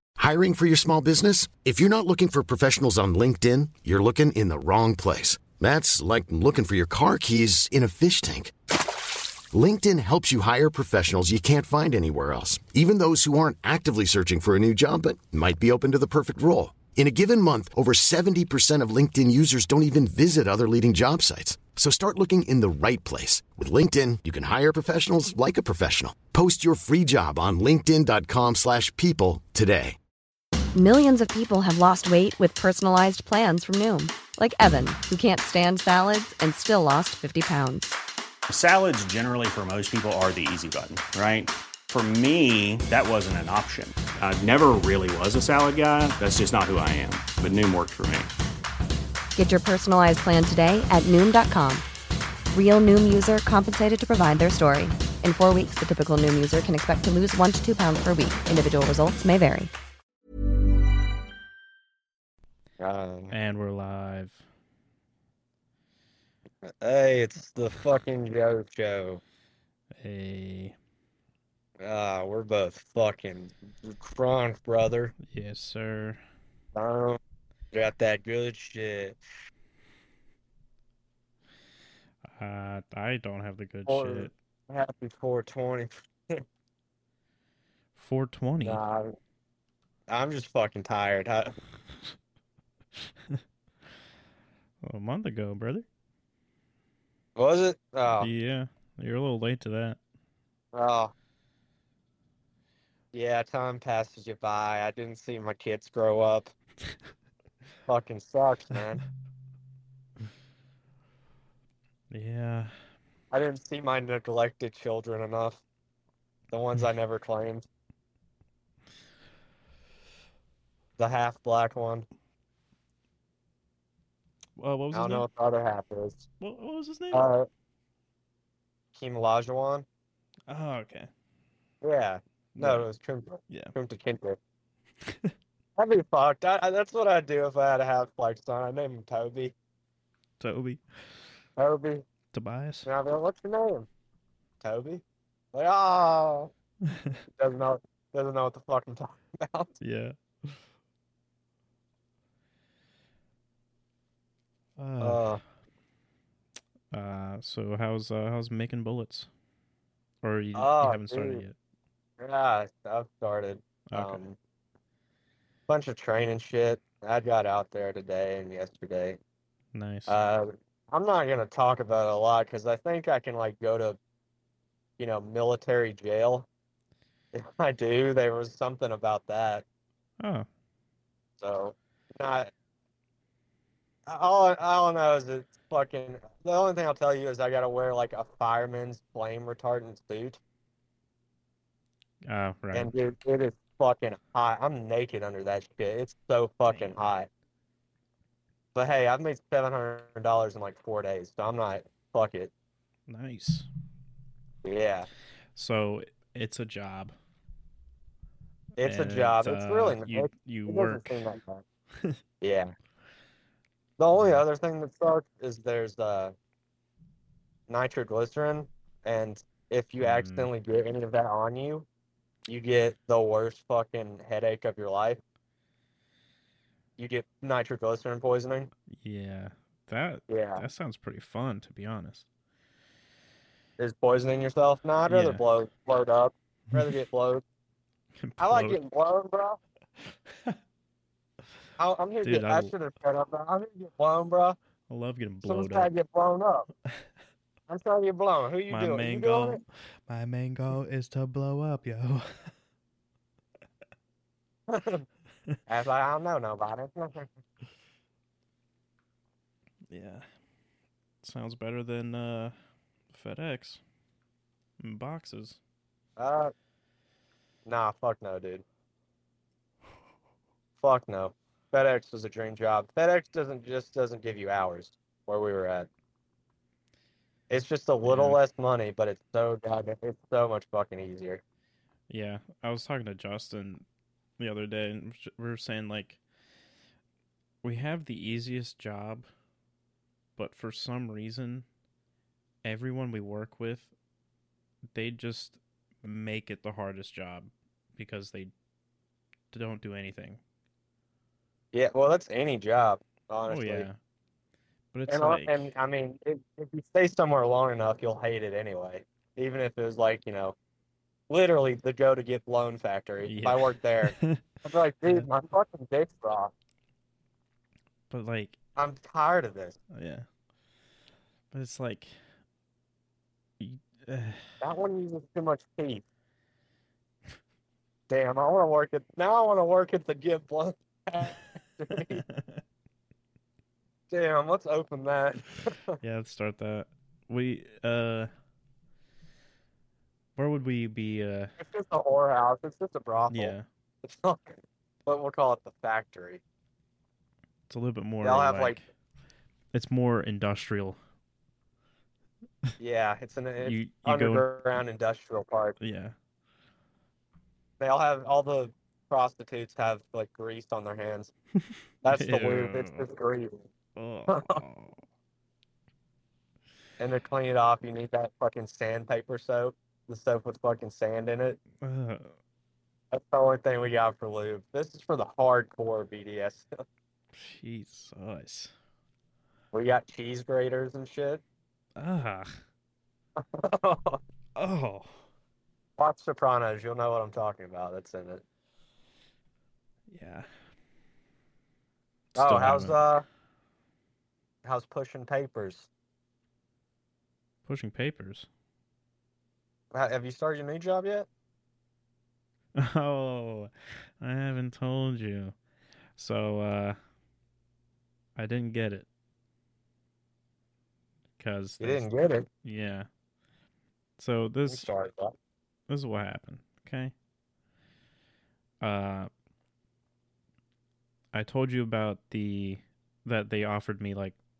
Hiring for your small business? If you're not looking for professionals on LinkedIn, you're looking in the wrong place. That's like looking for your car keys in a fish tank. LinkedIn helps you hire professionals you can't find anywhere else, even those who aren't actively searching for a new job but might be open to the perfect role. In a given month, over 70% of LinkedIn users don't even visit other leading job sites. So start looking in the right place. With LinkedIn, you can hire professionals like a professional. Post your free job on linkedin.com slash people today. Millions of people have lost weight with personalized plans from Noom. Like Evan, who can't stand salads and still lost 50 pounds. Salads generally for most people are the easy button, right? For me, that wasn't an option. I never really was a salad guy. That's just not who I am. But Noom worked for me. Get your personalized plan today at Noom.com. Real Noom user compensated to provide their story. In four weeks, the typical Noom user can expect to lose one to two pounds per week. Individual results may vary. Um, And we're live. hey, it's the fucking Joe Show. Hey, Ah, we're both fucking crunk, brother. yes, sir. Um, got that good shit. Uh, I don't have the good Or- shit. Happy 420. 420. Nah, I'm just fucking tired. A month ago, brother. was it? Oh, Yeah, you're a little late to that. oh. Yeah, time passes you by. I didn't see my kids grow up. Fucking sucks, man. Yeah, I didn't see my neglected children enough. The ones I never claimed. The half black one. well, what was I his don't know name? what the other half is. What, what was his name? Uh, Keem Olajuwon? oh, okay. Yeah. No, it was Kunta. Yeah. Kunta Kinte. I'd be fucked. I, I, that's what I'd do if I had a half black son. I'd name him Toby. Toby, Toby. Tobias. And I'd be like, what's your name? Toby. Like, oh. Doesn't know, doesn't know what the fuck I'm talking about. yeah. Uh, Uh, uh, so how's uh, how's making bullets? Or you, you Oh, haven't started dude. yet? Yeah, I've started. Okay. Um, bunch of training shit. I got out there today and yesterday. nice. Uh, I'm not gonna talk about it a lot because I think I can like go to, you know, military jail. If I do, there was something about that. oh, So, not. All I all I know is it's fucking. The only thing I'll tell you is I gotta wear like a fireman's flame retardant suit, oh, right. and dude, it is fucking hot. I'm naked under that shit. It's so fucking hot. But hey, I've made seven hundred dollars in like four days, so I'm not. Fuck it. Nice. Yeah, So it's a job. it's a job. It's really uh, you it, you it work. like. Yeah. The only other thing that sucks is there's uh nitroglycerin, and if you Mm. accidentally get any of that on you, you get the worst fucking headache of your life. You get nitroglycerin poisoning. Yeah, that Yeah. that sounds pretty fun to be honest. Is poisoning yourself? No, I'd rather Yeah. blow blowed up. rather get blowed. I like getting blown, bro. I- I'm here to Dude, get. I I should have said up. I'm here to get blown, bro. I love getting blowed trying up. to get blown up. I'm to get blown. Who you My doing? main you doing goal, it? my main goal is to blow up, yo. I was like, I don't know nobody. yeah, sounds better than uh, FedEx. In boxes. Uh, nah, fuck no, dude. Fuck no. FedEx was a dream job. FedEx doesn't just doesn't give you hours where we were at. It's just a little Yeah. less money, but it's so it's so much fucking easier. Yeah, I was talking to Justin the other day, and we were saying like we have the easiest job, but for some reason, everyone we work with, they just make it the hardest job because they don't do anything. Yeah, well, that's any job, oh, honestly. Oh yeah, but it's And, I- like and I mean, if, if you stay somewhere long enough, you'll hate it anyway. Even if it was like, you know, literally the go to get blown factory. If I Yeah. worked there, I'd be like, dude, my fucking dick's raw. but like I'm tired of this. yeah, but it's like. uh, That one uses too much teeth. Damn, I want to work at now. I want to work at the get blown factory. Damn, let's open that. yeah, let's start that. We uh where would we be uh It's just a whorehouse. It's just a brothel. yeah. It's not. But we'll call it the factory. It's a little bit more They'll like, have, like- it's more industrial. Yeah, it's an it's you you go underground industrial park. yeah. They all have all the prostitutes have like grease on their hands. That's the lube. It's just grease. Oh. And to clean it off, you need that fucking sandpaper soap. The soap with fucking sand in it. Uh, That's the only thing we got for lube. This is for the hardcore BDS. Jesus. we got cheese graters and shit. Ah. Oh. Watch Sopranos, you'll know what I'm talking about. That's in it. Yeah. oh, how's haven't- uh, how's pushing papers? pushing papers? Have you started your new job yet? Oh, I haven't told you. So, uh, I didn't get it. Cause You didn't get it. Yeah. So I'm this sorry, this is what happened. Okay. Uh, I told you about the that they offered me like